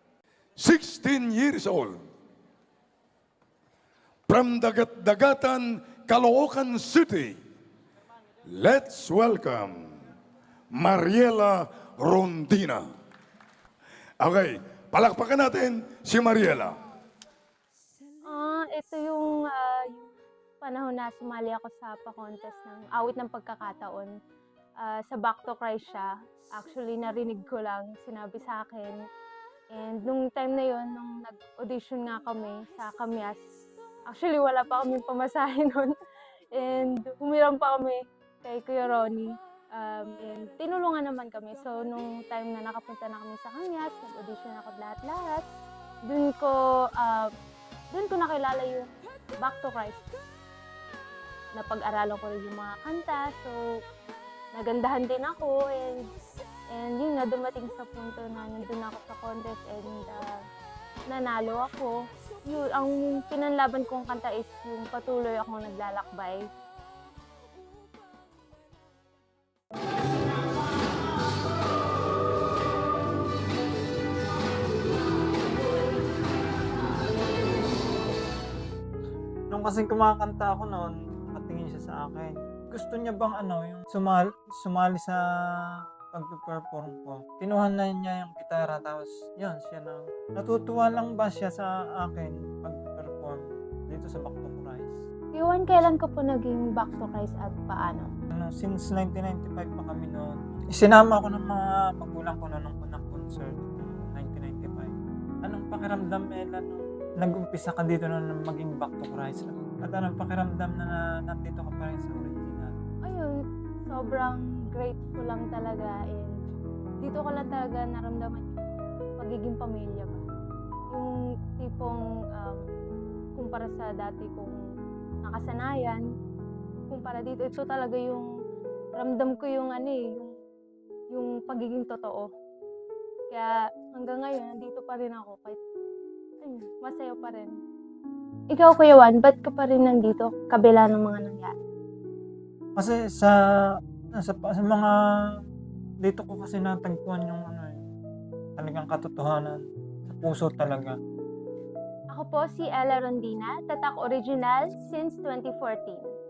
16 years old. From Dagat-Dagatan, Caloocan City, let's welcome Mariela Rondina. Okay, palakpakan natin si Mariela. Ah, ito yung, ah, yung panahon na sumali ako sa pa-contest ng awit ng pagkakataon. Ah, sa Back to Christ siya. Actually, narinig ko lang, sinabi sa akin. And nung time na yon nung nag-audition nga kami sa Kamyas, actually wala pa kami pamasahe nun. And humiram pa kami kay Kuya Ronnie. Um, and tinulungan naman kami. So, nung time na nakapunta na kami sa Kamyas, nag-audition ako lahat-lahat, dun ko, ah, doon ko nakilala yung Back to Christ. Napag-aralan ko rin yung mga kanta, so nagandahan din ako and and yun nga dumating sa punto na nandun ako sa contest and ah, nanalo ako. Yun, ang pinanlaban kong kanta is yung patuloy akong naglalakbay. Nung kasing kumakanta ako noon, patingin siya sa akin. Gusto niya bang ano, yung sumali, sumali sa pag-perform ko. Kinuha na niya yung gitara, tapos yun, siya na. Natutuwa lang ba siya sa akin pag-perform dito sa Back to Christ? Iwan, kailan ka po naging Back to Christ at paano? Ano, since 1995 pa kami noon, isinama ako ng mga magulang ko na nung unang concert ng 1995. Anong pakiramdam, Ella, nung nag-umpisa ka dito na maging back to Christ? At anong pakiramdam na, na nandito ka pa rin sa original? Ayun, sobrang grateful lang talaga and dito ko lang talaga naramdaman yung pagiging pamilya ba. Yung tipong um, kumpara sa dati kong nakasanayan, kumpara dito, ito talaga yung ramdam ko yung ano eh, yung, pagiging totoo. Kaya hanggang ngayon, nandito pa rin ako kahit ayun, masaya pa rin. Ikaw, Kuya Juan, ba't ka pa rin nandito kabila ng mga nangyari? Kasi sa, sa, sa mga dito ko kasi natagpuan yung ano eh, talagang katotohanan. Sa puso talaga. Ako po si Ella Rondina, Tatak Original since 2014.